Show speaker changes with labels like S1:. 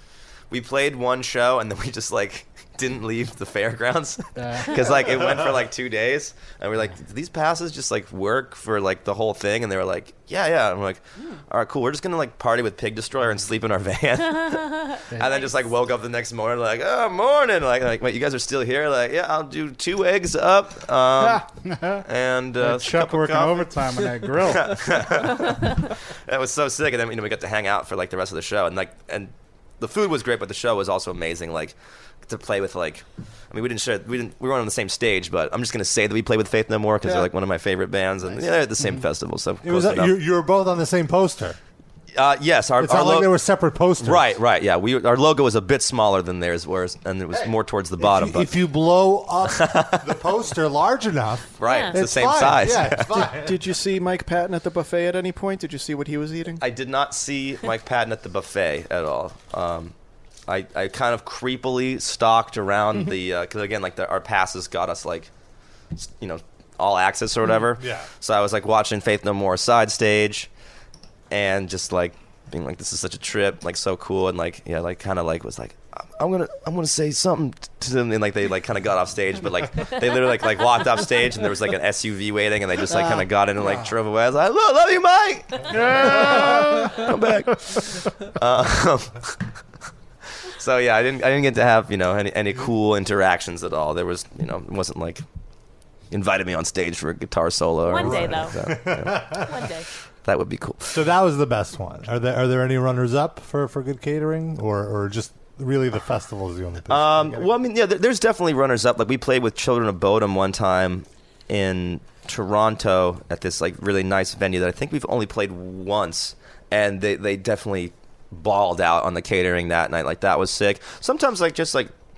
S1: we played one show and then we just like didn't leave the fairgrounds because like it went for like two days and we're like "Do these passes just like work for like the whole thing and they were like yeah yeah and i'm like all right cool we're just gonna like party with pig destroyer and sleep in our van and then just like woke up the next morning like oh morning like like wait you guys are still here like yeah i'll do two eggs up um, and uh, a cup
S2: Chuck
S1: of
S2: working
S1: coffee."
S2: overtime on that grill.
S1: That was so sick, and then you know we got to hang out for like the rest of the show, and like and the food was great, but the show was also amazing. Like to play with like, I mean we didn't share we didn't we weren't on the same stage, but I'm just gonna say that we played with Faith No More because
S3: Yeah.
S1: they're like one of my favorite bands, and yeah, they're at the same festival, so
S4: Mm-hmm. It was.
S1: close
S4: you,
S1: enough.
S4: you were both on the same poster.
S1: Uh, yes, our,
S4: It's
S1: our
S4: not like
S1: lo-
S4: they were separate posters.
S1: right, right, yeah. We our logo was a bit smaller than theirs was, and it was more towards the
S4: If
S1: bottom,
S4: you,
S1: but
S4: if you blow up the poster large enough,
S1: right,
S5: Yeah.
S1: it's the
S4: it's
S1: same
S4: fine.
S1: size.
S4: Yeah, it's fine.
S3: Did you see Mike Patton at the buffet at any point? Did you see what he was eating?
S1: I did not see Mike Patton at the buffet at all. Um, I, I kind of uh, creepily stalked around the because again like the, our passes got us like s- you know all access or whatever.
S4: Yeah.
S1: So I was like watching Faith No More side stage, and just like being like, this is such a trip, like so cool, and like yeah, like kind of like was like. "I'm- I'm gonna, I'm gonna say something to them, and like they like kind of got off stage, but like they literally like, like walked off stage, and there was like an SUV waiting, and they just like kind of got in and like drove away. I was like, "Love, love you, Mike. Come back." Um, so yeah, I didn't I didn't get to have you know any any cool interactions at all. There was you know it wasn't like invited me on stage for a guitar solo. or
S5: One day,
S1: anything like
S5: though.
S1: that. Yeah.
S5: One day.
S1: that would be cool.
S4: So that was the best one. Are there are there any runners up for, for good catering, or or just really the festival is the only? place you can
S1: Um,
S4: get it?
S1: well, I mean, yeah, there- there's definitely runners up. Like we played with Children of Bodom one time in Toronto at this like really nice venue that I think we've only played once, and they they definitely balled out on the catering that night. Like that was sick. Sometimes like just like